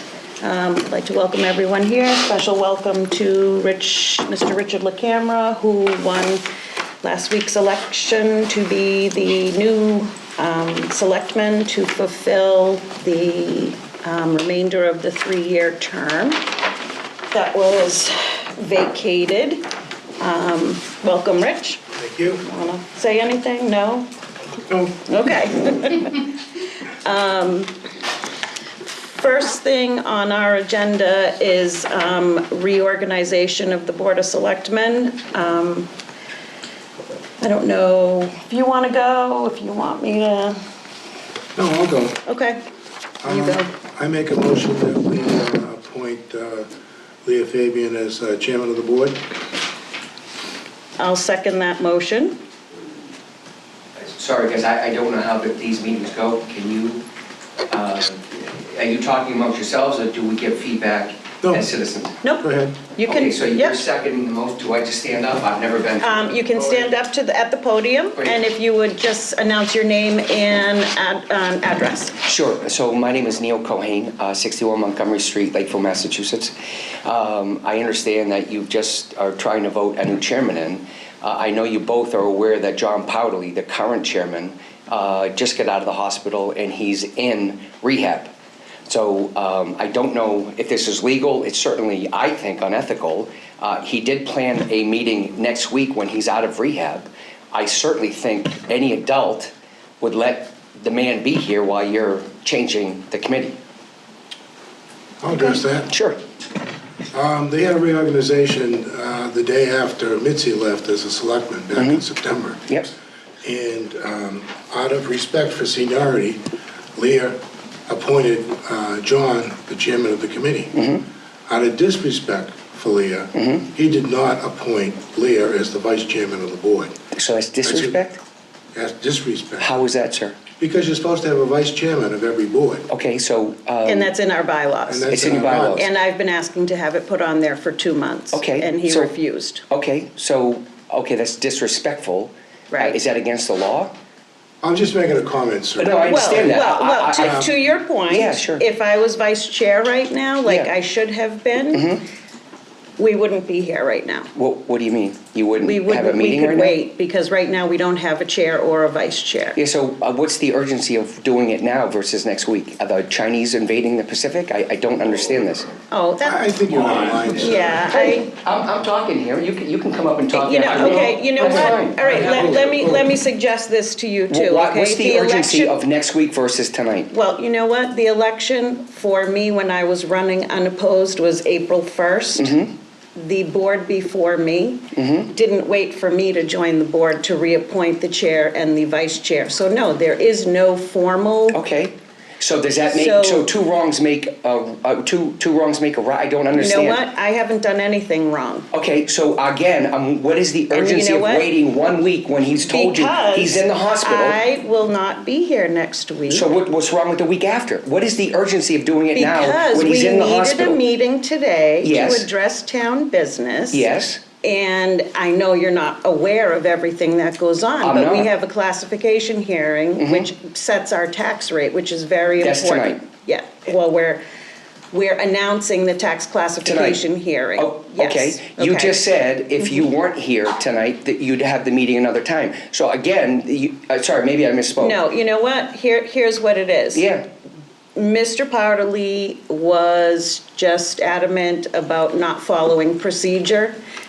Um, I'd like to welcome everyone here. Special welcome to Rich, Mr. Richard LaCamera, who won last week's election to be the new um, selectman to fulfill the um, remainder of the three-year term that was vacated. Um, Welcome, Rich. Thank you. Wanna say anything? No? No, Okay. Um, First thing on our agenda is um, reorganization of the Board of Selectmen. Um, I don't know if you want to go, if you want me to, no, I'll go. okay. You Um, go. I make a motion that we uh, appoint uh, Leah Fabian as uh, chairman of the board. I'll second that motion. Sorry, guys, I, I don't know how the- these meetings go. Can you, um, are you talking amongst yourselves or do we get feedback No. as citizens? Go Nope, ahead. you can, Okay, so you're yep. seconding the most, do I just stand up? I've never been. Um, You can stand up to, the- at the podium, and if you would just announce your name and ad- um, address. Sure, so my name is Neil Cohen, uh, 61 Montgomery Street, Lakeville, Massachusetts. Um, I understand that you just are trying to vote a new chairman in. Uh, I know you both are aware that John Powderly, the current chairman, uh, just got out of the hospital and he's in rehab. So um, I don't know if this is legal, it's certainly, I think, unethical. Uh, He did plan a meeting next week when he's out of rehab. I certainly think any adult would let the man be here while you're changing the committee. I'll address that. Sure. Um, They had a reorganization uh, the day after Mitzi left as a selectman back Mm-hmm. in September. Yep. And um, out of respect for seniority, Leah appointed uh, John the chairman of the Mm-hmm. committee. Out of disrespect for Leah, he did not appoint Leah as the vice chairman of the board. So that's disrespect? That's disrespect. How is that, sir? Because you're supposed to have a vice chairman of every board. Okay, so, uh, And that's in our and bylaws. that's It's in your our bylaws. And I've been asking to have it put on there for two months. Okay, And he so- refused. okay, so, okay, that's disrespectful. Right. Uh, Is that against the law? I'm just making a comment, sir. No, I understand that. Well, well, I- I- well, to, to your point. Yeah, sure. If I was vice chair right now, like Yeah. I should have been, we wouldn't be here right now. What, what do you mean? You wouldn't We have a wouldn't, we meeting right now? could wait, because right now we don't have a chair or a vice chair. Yeah, so uh, what's the urgency of doing it now versus next week? Are the Chinese invading the Pacific? I, I don't understand this. Oh, I that, think you're out of line, sir. yeah, I. I'm, I'm talking here. You can, you can come up and talk. You after know, me. okay, you know That's what, fine. all right, let, let me, let me suggest this to you too, Wha- okay? What's the urgency election- of next week versus tonight? Well, you know what, the election for me when I was running unopposed was April first. Mm-hmm. The board before me didn't wait for me to join the board to reappoint the chair and the vice chair. So no, there is no formal. Okay, so does that make, So- so two wrongs make, uh, uh, two, two wrongs make a right? I don't You know understand. what, I haven't done anything wrong. Okay, so again, um, what is the you urgency know of what? waiting one week when he's told you Because he's in the hospital? I will not be here next week. So what, what's wrong with the week after? What is the urgency of doing it now Because when we he's in the needed a hospital? meeting today Yes. to address town business. Yes, And I know you're not aware of everything that goes on, I'm but we not. have a classification hearing which sets our tax rate, which is very That's important. tonight. Yeah, well, we're, we're announcing the tax classification hearing. Oh, Yes, okay. You okay. Mm-hmm. just said if you weren't here tonight, that you'd have the meeting another time. So again, you, uh, sorry, maybe I misspoke. No, you know what? Here, here's what it is. Yeah, Mr. Powderly was just adamant about not following procedure.